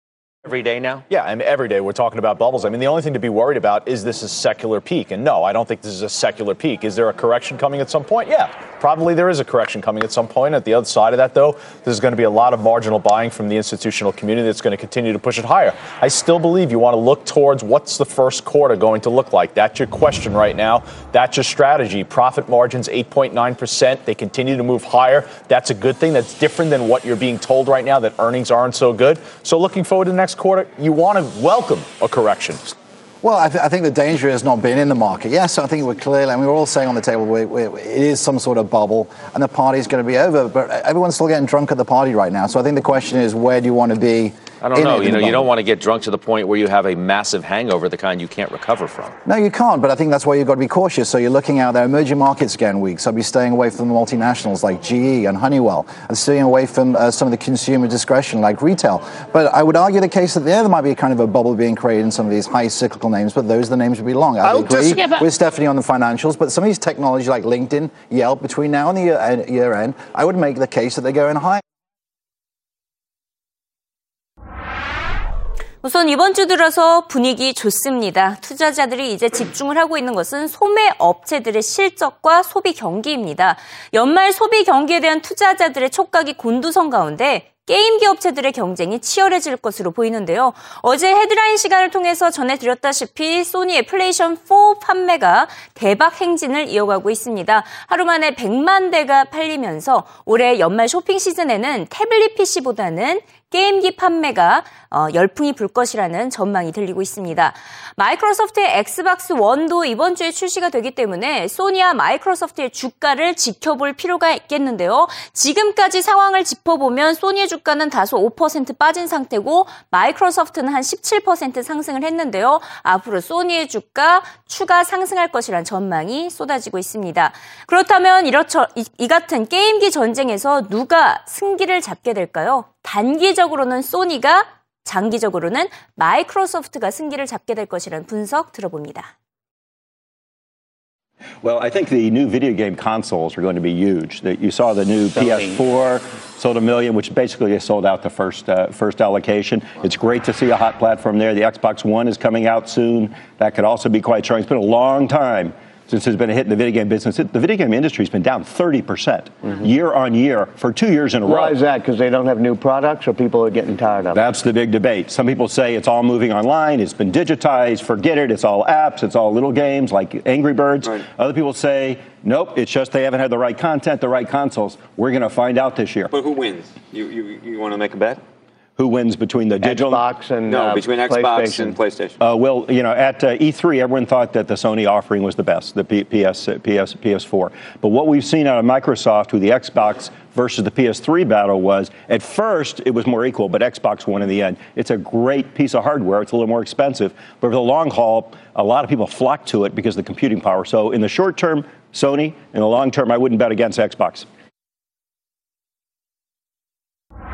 Every day now? Yeah, I mean, every day we're talking about bubbles. I mean, the only thing to be worried about is this a secular peak. And no, I don't think this is a secular peak. Is there a correction coming at some point? Yeah, probably there is a correction coming at some point. At the other side of that, though, there's going to be a lot of marginal buying from the institutional community that's going to continue to push it higher. I still believe you want to look towards what's the first quarter going to look like. That's your question right now. That's your strategy. Profit margins 8.9%. They continue to move higher. That's a good thing. That's different than what you're being told right now that earnings aren't so good. So looking forward to the next quarter, you want to welcome a correction. Well, I, th- I, think the danger has not been in the market. Yes, I think we're clearly, and we were all saying on the table, we, we, it is some sort of bubble, and the party's going to be over. But everyone's still getting drunk at the party right now. So I think the question is, where do you want to be I don't know. You know, you don't want to get drunk to the point where you have a massive hangover, the kind you can't recover from. No, you can't. But I think that's why you've got to be cautious. So you're looking out there. Emerging markets again weak. So I'd be staying away from the multinationals like GE and Honeywell, and staying away from uh, some of the consumer discretion like retail. But I would argue the case that there, there might be kind of a bubble being created in some of these high cyclical names. But those are the names would be long. I agree just, yeah, with Stephanie on the financials. But some of these technologies like LinkedIn, Yelp, between now and the year, uh, year end, I would make the case that they're going high. 우선 이번 주 들어서 분위기 좋습니다. 투자자들이 이제 집중을 하고 있는 것은 소매 업체들의 실적과 소비 경기입니다. 연말 소비 경기에 대한 투자자들의 촉각이 곤두선 가운데 게임기 업체들의 경쟁이 치열해질 것으로 보이는데요. 어제 헤드라인 시간을 통해서 전해드렸다시피 소니의 플레이션 4 판매가 대박 행진을 이어가고 있습니다. 하루 만에 100만 대가 팔리면서 올해 연말 쇼핑 시즌에는 태블릿 PC보다는 게임기 판매가 어, 열풍이 불 것이라는 전망이 들리고 있습니다. 마이크로소프트의 엑스박스 원도 이번 주에 출시가 되기 때문에 소니와 마이크로소프트의 주가를 지켜볼 필요가 있겠는데요. 지금까지 상황을 짚어보면 소니의 주가는 다소 5% 빠진 상태고 마이크로소프트는 한 17% 상승을 했는데요. 앞으로 소니의 주가 추가 상승할 것이라는 전망이 쏟아지고 있습니다. 그렇다면 이렇죠, 이, 이 같은 게임기 전쟁에서 누가 승기를 잡게 될까요? 단기적으로는 소니가 장기적으로는 마이크로소프트가 승기를 잡게 될 것이라는 분석 들어봅니다. Well, I think the new video game consoles are going to be huge. That you saw the new PS4 sold a million, which basically sold out the first uh, first allocation. It's great to see a hot platform there. The Xbox One is coming out soon. That could also be quite strong. It's been a long time since there's been a hit in the video game business. The video game industry has been down 30% mm hmm year on year for two years in a Why row. Why is that? Because they don't have new products or people are getting tired of it? That's the big debate. Some people say it's all moving online, it's been digitized, forget it, it's all apps, it's all little games like Angry Birds. Right. Other people say, nope, it's just they haven't had the right content, the right consoles. We're going to find out this year. But who wins? You, you, you want to make a bet? Who wins between the digital Xbox and no uh, between Xbox and PlayStation. Uh, well, you know, at uh, E3, everyone thought that the Sony offering was the best, the P- PS, PS, PS4. But what we've seen out of Microsoft with the Xbox versus the PS3 battle was at first it was more equal, but Xbox won in the end. It's a great piece of hardware. It's a little more expensive, but for the long haul, a lot of people flock to it because of the computing power. So in the short term, Sony. In the long term, I wouldn't bet against Xbox.